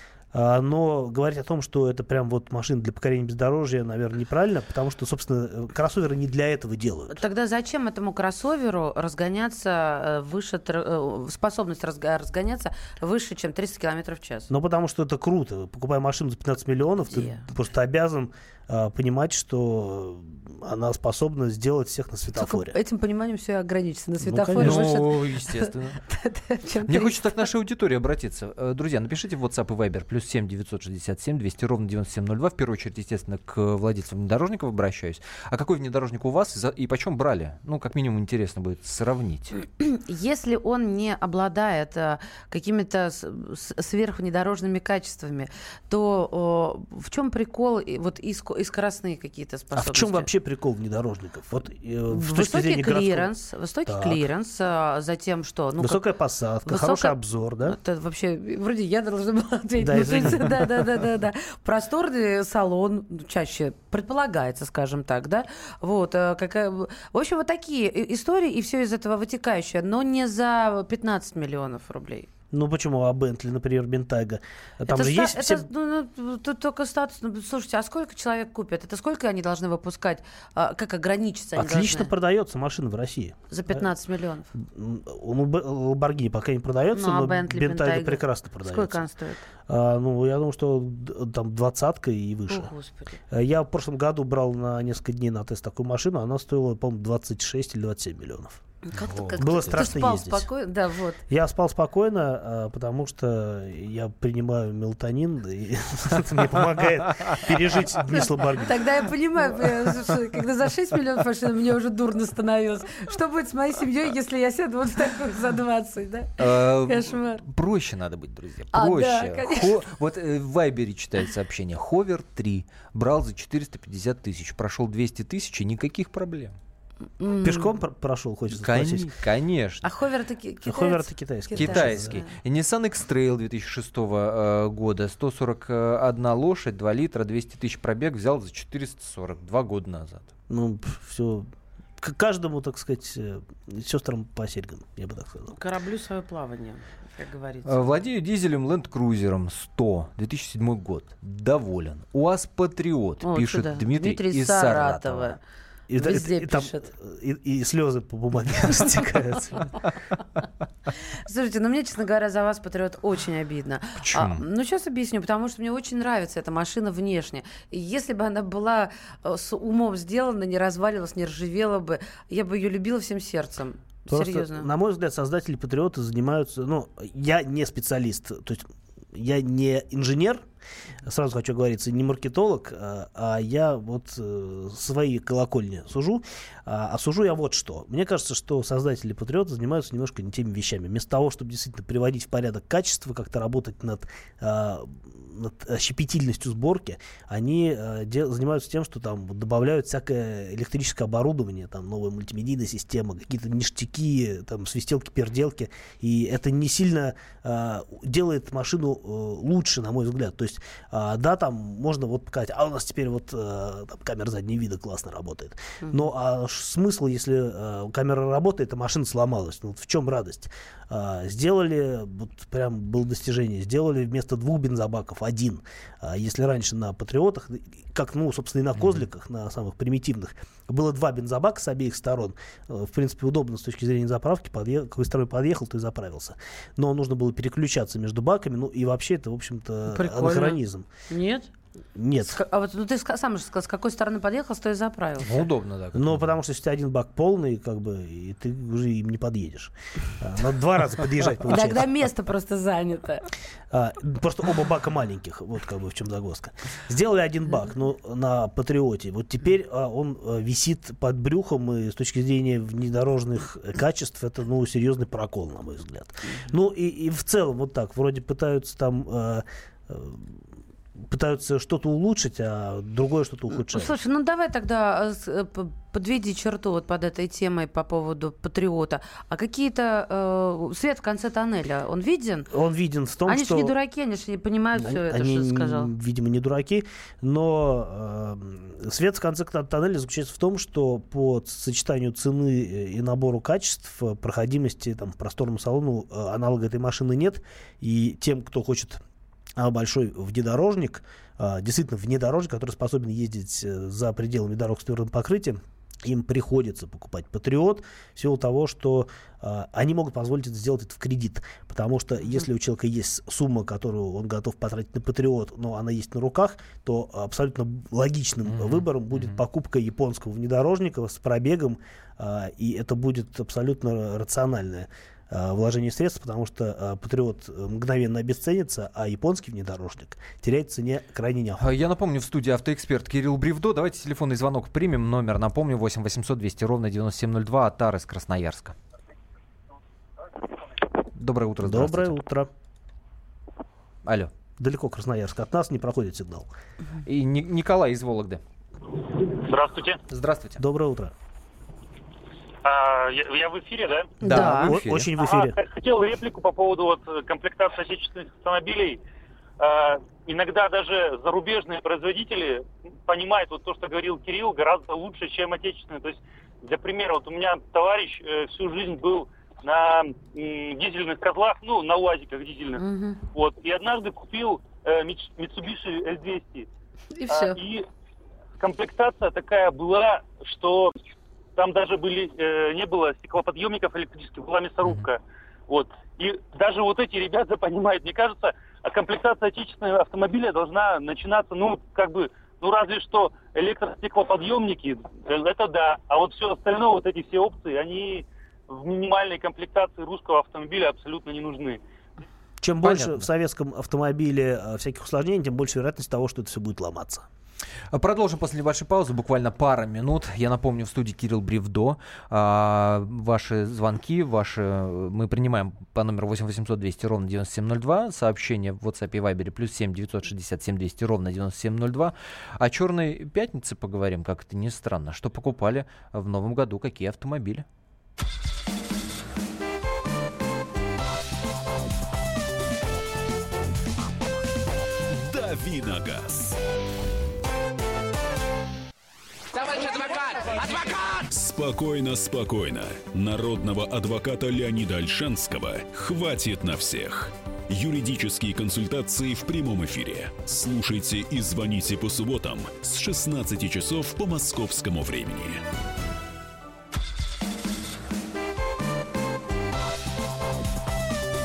А, Но говорить о том, что это прям вот машина для покорения бездорожья, наверное, неправильно, потому что, собственно, э, кроссоверы не для этого делают. Тогда зачем этому кроссоверу разгоняться э, выше, э, способность разгоняться выше, чем 300 км в час? Ну, потому что это круто. Покупая машину за 15 миллионов, Где? ты просто обязан понимать, что она способна сделать всех на светофоре. Только этим пониманием все ограничится. На Ну, светофоре конечно. выше- Ну, естественно. Мне 300. хочется к нашей аудитории обратиться. Э, Друзья, напишите в WhatsApp и Viber плюс 7 967 200 ровно 9702. В первую очередь, естественно, к владельцам внедорожников обращаюсь. А какой внедорожник у вас и, почем брали? Ну, как минимум, интересно будет сравнить. Если он не обладает э, какими-то сверхвнедорожными качествами, то в чем прикол и вот и, ско- и скоростные какие-то А способности? в чем вообще прикол внедорожников? Вот, э, Высокий зрения городского- клиренс, высокий Так. клиренс, а, затем что? Ну, как- Высокая посадка, Высокая- хороший обзор, да? Это вообще, вроде я должна была ответить. Да, Ну, да, да, да, да, да. Просторный салон, ну, чаще предполагается, скажем так, да. Вот, э, какая... В общем, вот такие и- истории, и все из этого вытекающее, но не за 15 миллионов рублей. Ну почему? А Бентли, например, Бентайга? Там это же ста- есть это, все... ну, ну, тут только статус. Ну, слушайте, а сколько человек купят? Это сколько они должны выпускать? А, как ограничиться они Отлично должны? продается машина в России. За 15 миллионов. М, У Б- Lamborghini пока не продается, Ну, а но Bentley, Бентайга Bentayga? прекрасно продается. Сколько она стоит? А, ну, я думаю, что там двадцатка и выше. О, Господи. Э, Я в прошлом году брал на несколько дней на тест такую машину, она стоила, по-моему, 26 или 27 миллионов. Как-то, как Было ты страшно спал ездить. спокойно? Да, вот. Я спал спокойно, а, потому что я принимаю мелатонин, и это мне помогает пережить дни с Lamborghini. Тогда я понимаю, когда за 6 миллионов машин мне уже дурно становилось. Что будет с моей семьей, если я сяду вот в такую за 20, да? Э, Кошмар. Проще надо быть, друзья. А, Проще. Вот э, в Вайбере читает сообщение. Ховер 3 брал за 450 тысяч. Прошел 200 тысяч и никаких проблем. Пешком пр- прошел, хочется Кон- спросить. Конечно. А ховер это ки- китаец? Ховер это китайский. Китайский. И Nissan X-Trail 2006 э, года. 141 лошадь, 2 литра, 200 тысяч пробег взял за 440. Два года назад. Ну, все. К каждому, так сказать, э, сестрам по серьгам, я бы так сказал. Кораблю свое плавание, как говорится. Э, Владею дизелем Land Cruiser 100, 2007 год. Доволен. УАЗ Патриот, Вот пишет сюда. Дмитрий, из Саратова. Саратова. И, Везде и там, пишет. и, и слезы по бумаге растекаются. Слушайте, ну мне, честно говоря, за вас, Патриот, очень обидно. Почему? А, ну, сейчас объясню. Потому что мне очень нравится эта машина внешне. И если бы она была э, с умом сделана, не развалилась, не ржавела бы, я бы ее любила всем сердцем. Просто, Серьезно. на мой взгляд, создатели Патриота занимаются... Ну, я не специалист, то есть я не инженер, сразу хочу говориться, не маркетолог, а, а я вот э, свои колокольни сужу. А, а сужу я вот что. Мне кажется, что создатели Патриота занимаются немножко не теми вещами. Вместо того, чтобы действительно приводить в порядок качество, как-то работать над, а, над щепетильностью сборки, они де- занимаются тем, что там добавляют всякое электрическое оборудование, там новая мультимедийная система, какие-то ништяки, там свистелки-перделки. И это не сильно делает машину э, лучше, на мой взгляд. То есть, а, да, там можно вот показать, а у нас теперь вот э, там камера заднего вида классно работает. Но а ш- смысл, если э, камера работает, а машина сломалась? Ну, в чем радость? А, сделали, вот прям было достижение, сделали вместо двух бензобаков один. А, если раньше на Патриотах, как, ну, собственно, и на Козликах, на самых примитивных, было два бензобака с обеих сторон. Э, В принципе, удобно с точки зрения заправки. Подъе... Какой стороной подъехал, то и заправился. Но нужно было переключаться между баками. Ну, и вообще это, в общем-то, Прикольно. Анахронизм. Нет? Нет. С а вот ну, ты сам же сказал, с какой стороны подъехал, с той и заправился. Ну, удобно, да. Ну, потому что если у тебя один бак полный, как бы, и ты уже им не подъедешь. А, Надо два раза подъезжать, получается. Иногда место просто занято. А, просто оба бака маленьких, вот как бы в чем загвоздка. Сделали один бак, ну, на Патриоте. Вот теперь а, он а, висит под брюхом, и с точки зрения внедорожных качеств, это, ну, серьезный прокол, на мой взгляд. Ну, и, и в целом вот так, вроде пытаются там... а, пытаются что-то улучшить, а другое что-то ухудшать. Слушай, ну давай тогда э, э, подведи черту вот под этой темой по поводу патриота. А какие-то э, свет в конце тоннеля, он виден? Он виден в том, они что... же не дураки, они же не понимают все это, Они, что ты сказал. видимо, не дураки, но э, свет в конце тон- тоннеля заключается в том, что по сочетанию цены э, и набору качеств, э, проходимости там, просторному салону э, аналога этой машины нет, и тем, кто хочет большой внедорожник, а, действительно внедорожник, который способен ездить э, за пределами дорог с твердым покрытием, им приходится покупать Патриот в силу того, что а, они могут позволить это сделать это в кредит. Потому что если у человека есть сумма, которую он готов потратить на Патриот, но она есть на руках, то абсолютно логичным выбором будет покупка японского внедорожника с пробегом, а, и это будет абсолютно рациональное а, вложение средств, потому что а, Патриот э, мгновенно обесценится, а японский внедорожник теряет в цене крайне неохотно. А, Я напомню, в студии автоэксперт Кирилл Бревдо. Давайте телефонный звонок примем. Номер, напомню, 8 800 200 ровно 9702. Атар из Красноярска. Доброе утро, Доброе утро. Алло. Далеко Красноярск. От нас не проходит сигнал. И Ни- Николай из Вологды. Здравствуйте. Здравствуйте. Доброе утро. А, я, я в эфире, да? Да, вы в эфире. Очень в эфире. А, хотел реплику по поводу вот э, комплектации отечественных автомобилей. А, иногда даже зарубежные производители понимают вот то, что говорил Кирилл, гораздо лучше, чем отечественные. То есть, для примера, вот у меня товарищ э, всю жизнь был на м, дизельных козлах, ну, на УАЗиках дизельных. Мгм. Вот. И однажды купил э, Mitsubishi L200. И А, все. и комплектация такая была, что там даже были, э, не было стеклоподъемников электрических, была мясорубка. Вот. И даже вот эти ребята понимают, мне кажется, а комплектация отечественного автомобиля должна начинаться, ну, как бы, ну, разве что электростеклоподъемники, э, это да. А вот все остальное, вот эти все опции, они в минимальной комплектации русского автомобиля абсолютно не нужны. Чем больше Понятно. в советском автомобиле э, всяких усложнений, тем больше вероятность того, что это все будет ломаться. Продолжим после небольшой паузы, буквально пара минут. Я напомню, в студии Кирилл Бревдо. А, ваши звонки, ваши мы принимаем по номеру 8 800 200 ровно 9702. Сообщение в WhatsApp и Viber плюс 7 967 200 ровно 9702. О черной пятнице поговорим, как это ни странно. Что покупали в новом году, какие автомобили? Давиногаз. Адвокат! Спокойно, спокойно. Народного адвоката Леонида Альшанского хватит на всех. Юридические консультации в прямом эфире. Слушайте и звоните по субботам с 16 часов по московскому времени.